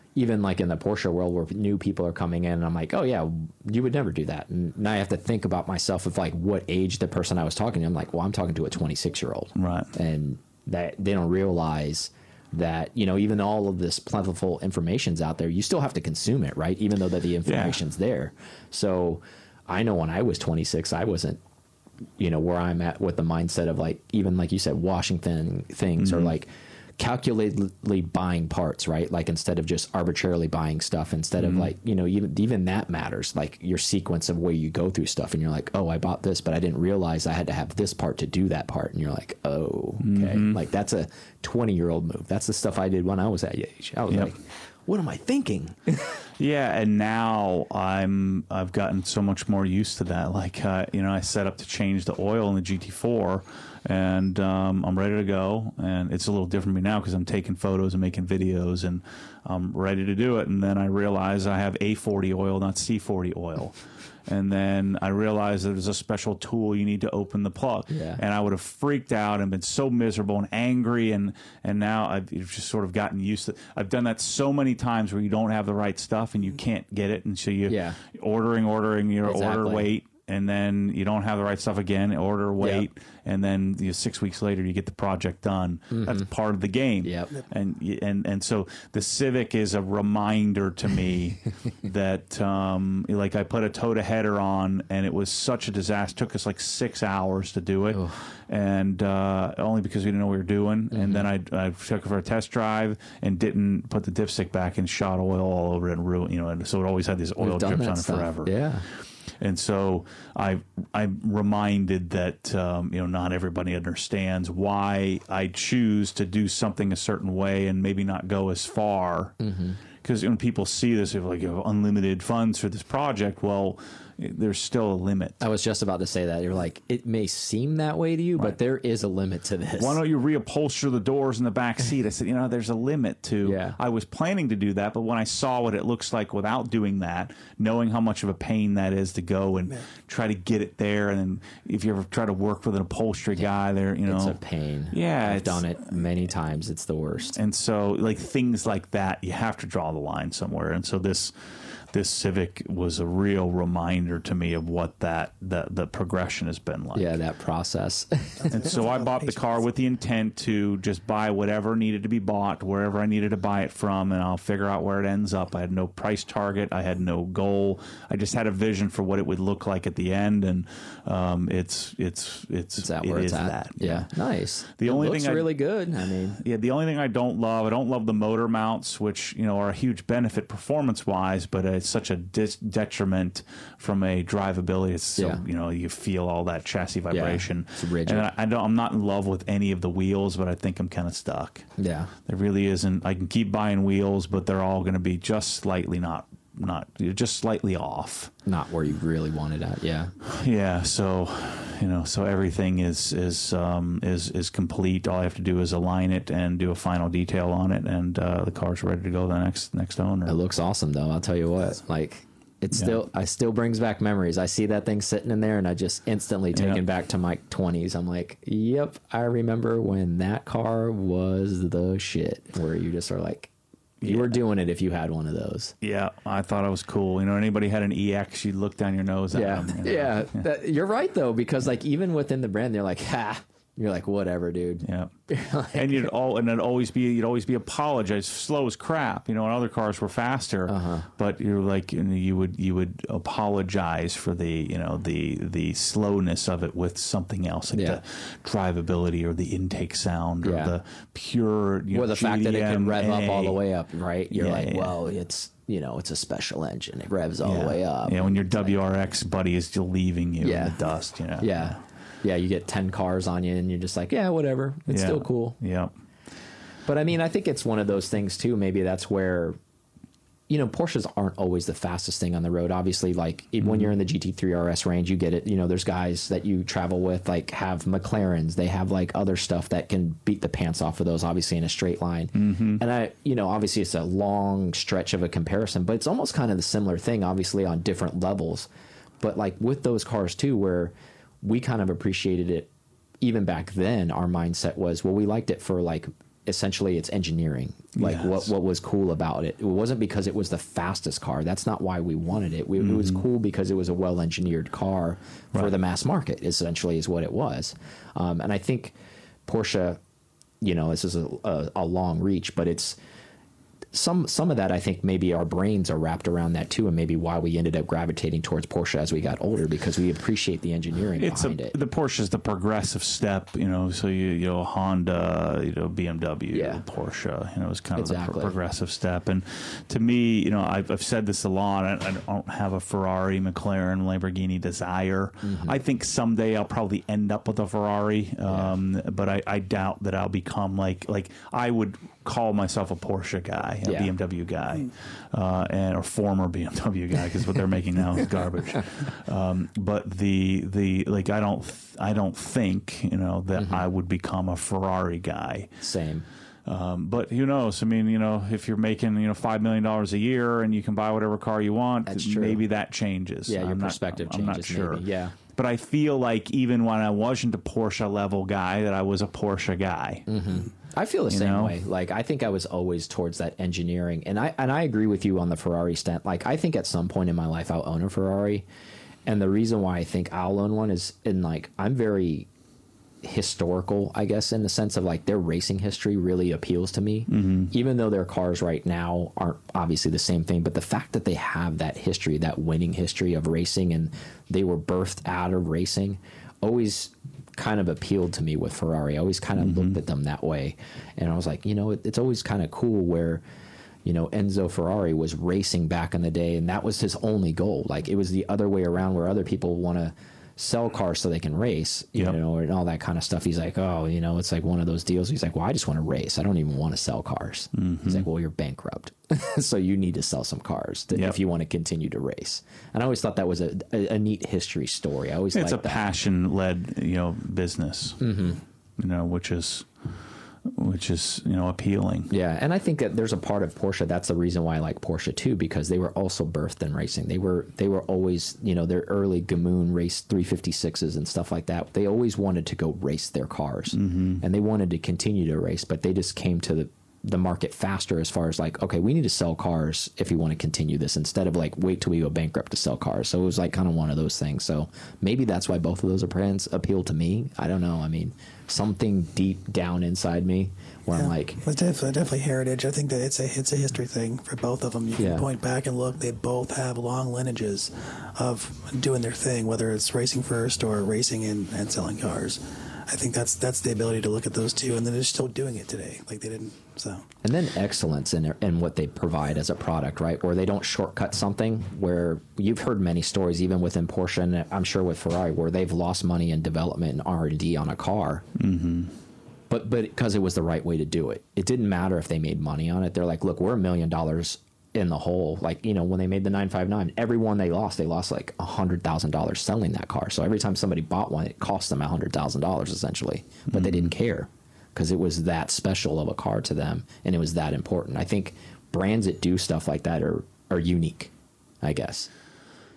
even like in the Porsche world where new people are coming in, and I'm like, oh yeah, you would never do that, and now I have to think about myself of like what age the person I was talking to. I'm like, well, I'm talking to a 26 year old, Right. And that they don't realize that you know even all of this plentiful information's out there, you still have to consume it, right? Even though that the information's there. So I know when I was 26, I wasn't you know where I'm at with the mindset of like even like you said Washington things or mm-hmm. like calculatedly buying parts right? Like instead of just arbitrarily buying stuff instead of like you know even even that matters like your sequence of where you go through stuff and you're like oh I bought this but I didn't realize I had to have this part to do that part and you're like oh okay like that's a 20 year old move. That's the stuff I did when I was that age. I was Yep. like what am I thinking? Yeah, and now I'm I've gotten so much more used to that. Like uh, you know, I set up to change the oil in the GT4, and um, I'm ready to go. And it's a little different for me now because I'm taking photos and making videos, and I'm ready to do it. And then I realize I have A40 oil, not C40 oil. And then I realized that there's a special tool you need to open the plug. Yeah. And I would have freaked out and been so miserable and angry. And, and now I've just sort of gotten used to I've done that so many times where you don't have the right stuff and you can't get it. And so you Yeah. ordering, ordering, you order, Exactly. wait. And then you don't have the right stuff again. Order, wait, and then you know, six weeks later you get the project done. That's part of the game. Yep. And and and so the Civic is a reminder to me that um, like I put a Toyota header on and it was such a disaster. took us like six hours to do it, and uh, only because we didn't know what we were doing. And then Mm-hmm. I, I took it for a test drive and didn't put the dipstick back and shot oil all over it and ruined. You know, and so it always had these oil drips on it stuff. forever. yeah And so I I'm reminded that um, you know not everybody understands why I choose to do something a certain way and maybe not go as far. Mm-hmm. Because when people see this, they're like, you have unlimited funds for this project. Well, there's still a limit. I was just about to say that. You're like, it may seem that way to you, but there is a limit to this. Why don't you reupholster the doors in the back seat? I said, you know, there's a limit to. Yeah. I was planning to do that, but when I saw what it looks like without doing that, knowing how much of a pain that is to go and try to get it there, and then if you ever try to work with an upholstery guy, there, you know, it's a pain. Yeah, I've done it many times. It's the worst. and so like things like that, you have to draw the line somewhere. And so this this Civic was a real reminder to me of what that the the progression has been like. Yeah, that process. And so I bought the car with the intent to just buy whatever needed to be bought, wherever I needed to buy it from, and I'll figure out where it ends up. I had no price target, I had no goal. I just had a vision for what it would look like at the end, and um, it's it's it's Is that it where it's is at? that. Yeah, nice. The It only looks thing I- really good. I mean, Yeah, the only thing I don't love, I don't love the motor mounts, which you know are a huge benefit performance wise, but it's such a dis- detriment from a drivability. It's so Yeah. you know you feel all that chassis vibration. it's rigid. And I, I don't, I'm not in love with any of the wheels, but I think I'm kind of stuck. yeah, There really isn't. I can keep buying wheels, but they're all going to be just slightly not not just slightly off. not where you really wanted at. Yeah, Yeah, so you know, so everything is is um, is is complete. All I have to do is align it and do a final detail on it, and uh, the car's ready to go to the next next owner. it looks awesome though. I'll tell you what. Like, it still, I still brings back memories. I see that thing sitting in there, and I just instantly taken Yeah. back to my twenties. I'm like, yep, I remember when that car was the shit. Where you just are like, you were doing it if you had one of those. Yeah, I thought it was cool. You know, anybody had an EX, you'd look down your nose at Yeah, them. you know? yeah. That- you're right though, because like even within the brand, they're like, ha. You're like, whatever, dude. Yeah. and you'd all and it'd always be you'd always be apologize slow as crap you know and other cars were faster Uh-huh. but you're like you, know, you would you would apologize for the you know the the slowness of it with something else like Yeah. the drivability or the intake sound or Yeah. the pure you or know, the fact that it can rev up all the way up, right? You're Yeah, like, well, it's you know, it's a special engine. It revs all the way up. yeah when your WRX buddy is still leaving you in the dust you know yeah, yeah. You get ten cars on you, and you're just like, yeah, whatever. It's Yeah. still cool. yeah But I mean, I think it's one of those things too. Maybe that's where you know, Porsches aren't always the fastest thing on the road. Obviously, like it, when mm-hmm. you're in the GT3 RS range, you get it. You know, there's guys that you travel with, like have McLarens. They have like other stuff that can beat the pants off of those, obviously in a straight line. Mm-hmm. And I, you know, obviously it's a long stretch of a comparison, but it's almost kind of the similar thing, obviously on different levels. But like with those cars too, where we kind of appreciated it even back then, our mindset was, well, we liked it for like essentially its engineering, like what Yes. what was cool about it. It wasn't because it was the fastest car. That's not why we wanted it. We, It was Mm-hmm. cool because it was a well engineered car for the mass market. Essentially, is what it was. Um, and I think Porsche, you know, this is a, a, a long reach, but it's some some of that I think maybe our brains are wrapped around that too, and maybe why we ended up gravitating towards Porsche as we got older because we appreciate the engineering it's a, behind it. the Porsche is the progressive step, you know. So you you know Honda, you know BMW, Yeah. Porsche, you know, it's kind of the pro- progressive step. And to me, you know, I've, I've said this a lot. I, I don't have a Ferrari, McLaren, Lamborghini desire. Mm-hmm. I think someday I'll probably end up with a Ferrari, um, but I, I doubt that I'll become like like I would call myself a Porsche guy, a Yeah. BMW guy, uh, and or former BMW guy because what they're making now is garbage. Um, but the the like I don't th- I don't think you know that Mm-hmm. I would become a Ferrari guy. Same. Um, but who knows? I mean, you know, if you're making you know five million dollars a year and you can buy whatever car you want, That's maybe that changes. Yeah, your I'm not- perspective I'm not sure. maybe, yeah. But I feel like even when I wasn't a Porsche level guy, that I was a Porsche guy. I feel the same know? way. Like I think I was always towards that engineering, and I and I agree with you on the Ferrari stent. Like I think at some point in my life I'll own a Ferrari, and the reason why I think I'll own one is in like I'm very historical, I guess, in the sense of like their racing history really appeals to me. Mm-hmm. Even though their cars right now aren't obviously the same thing, but the fact that they have that history, that winning history of racing, and they were birthed out of racing, always kind of appealed to me with Ferrari. I always kind of looked mm-hmm. at them that way, and I was like, you know, it, it's always kind of cool where. You know, Enzo Ferrari was racing back in the day, and that was his only goal. Like it was the other way around, where other people want to sell cars so they can race, you Yep. know, and all that kind of stuff. He's like, oh, you know, it's like one of those deals. He's like, well, I just want to race. I don't even want to sell cars. He's like, well, you're bankrupt, so you need to sell some cars to, Yep. if you want to continue to race. And I always thought that was a, a, a neat history story. I always It's a that. passion led, you know, business. Mm-hmm. You know, which is which is you know appealing. Yeah, and I think that there's a part of Porsche. That's the reason why I like Porsche too, because they were also birthed in racing. They were they were always you know their early Gmünd race 356s and stuff like that. They always wanted to go race their cars, mm-hmm. and they wanted to continue to race, but they just came to the the market faster as far as like okay we need to sell cars if we want to continue this instead of like wait till we go bankrupt to sell cars so it was like kind of one of those things so maybe that's why both of those brands appeal to me i don't know i mean something deep down inside me where i'm Yeah. like It's definitely, definitely heritage. I think that it's a it's a history thing for both of them. You can Yeah. point back and look; they both have long lineages of doing their thing, whether it's racing first or racing and, and selling cars. I think that's that's the ability to look at those two, and then they're still doing it today, like they didn't. So and then excellence in in what they provide as a product, right? Where they don't shortcut something. Where you've heard many stories, even within Porsche, and I'm sure with Ferrari, where they've lost money in development and R and D on a car. Mm-hmm. But but because it was the right way to do it, it didn't matter if they made money on it. They're like, look, we're a million dollars in the hole. Like you know, when they made the 959, every one they lost, they lost like a hundred thousand dollars selling that car. So every time somebody bought one, it cost them a hundred thousand dollars essentially. But they didn't care because it was that special of a car to them and it was that important. I think brands that do stuff like that are are unique, I guess.